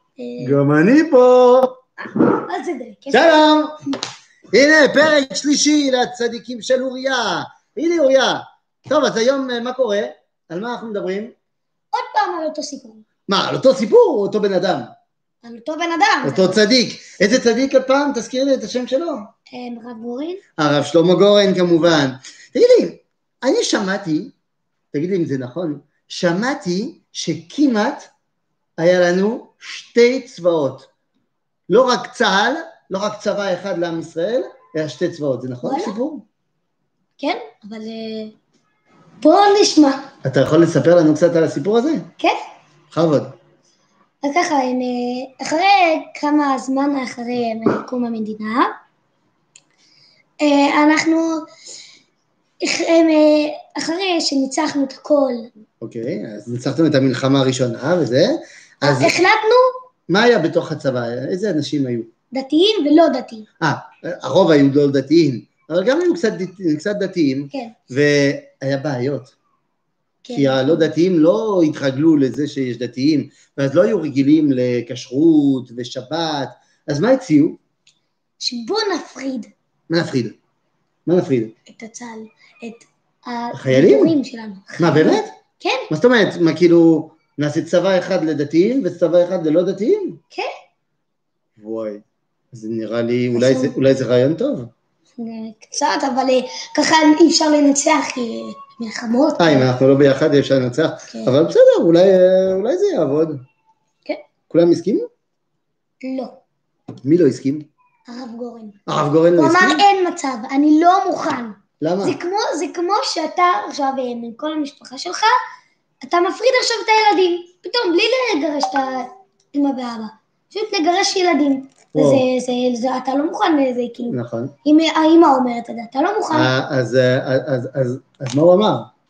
אה, גם אני פה. מה זה כן. דלק? שלום. הנה, פרק שלישי לצדיקים של אוריה. הנה אוריה. טוב, אז היום אה, מה קורה? על מה אנחנו מדברים? עוד פעם על אותו סיפור, מה, על אותו סיפור או אותו בן אדם? על אותו בן אדם. אותו צדיק. איזה צדיק הפעם? תזכיר לי את השם שלו. אה, הרב גורין? הרב שלמה גורן כמובן. תגידי, אני שמעתי, תגיד לי אם זה נכון, שמעתי שכמעט היה לנו שתי צבאות. לא רק צה"ל, לא רק צבא אחד לעם ישראל, אלא שתי צבאות. זה נכון וואלה. הסיפור? כן, אבל... אה, בואו נשמע. אתה יכול לספר לנו קצת על הסיפור הזה? כן? בכבוד. אז ככה, הם, אה, אחרי כמה זמן אחרי אה, קום המדינה, אה, אנחנו, אח- הם, אה, אחרי שניצחנו את הכל, אוקיי, אז ניצחתם את המלחמה הראשונה וזה. אז החלטנו מה היה בתוך הצבא? איזה אנשים היו? דתיים ולא דתיים, אה, הרוב היו לא דתיים, אבל גם היו קצת, דת- קצת דתיים, כן. והיה בעיות. כן. כי הלא דתיים לא התרגלו לזה שיש דתיים, ואז לא היו רגילים לכשרות ושבת, אז מה הציעו? שבו נפריד מה נפריד? מה נפריד? את הצה"ל, את החיילים? הגיבורים שלנו. מה באמת? כן, מה זאת אומרת? מה כאילו, נעשה צבא אחד לדתיים וצבא אחד ללא דתיים? כן. וואי, זה נראה לי, אולי אז זה, הוא- אולי זה רעיון טוב. אה, קצת, אבל אה, ככה אי אפשר לנצח אה, מלחמות. אה, אם אנחנו לא ביחד אי אפשר לנצח, כן. אבל בסדר, אולי, אה, אולי זה יעבוד. כן. כולם הסכימו? לא, מי לא הסכים? הרב גורן. הרב גורן לא הוא אמר הסכים? אין מצב, אני לא מוכן. למה? זה כמו, זה כמו שאתה עכשיו אה, מכל המשפחה שלך, אתה מפריד עכשיו את הילדים, פתאום בלי לגרש את האמא ואבא, פשוט לגרש ילדים. וואו. זה, זה, זה, אתה לא מוכן לזה, כאילו, נכון. אם האמא אומרת את זה, אתה לא מוכן, אה, אז, אה, אז, אז, אז, אז מה הוא אמר?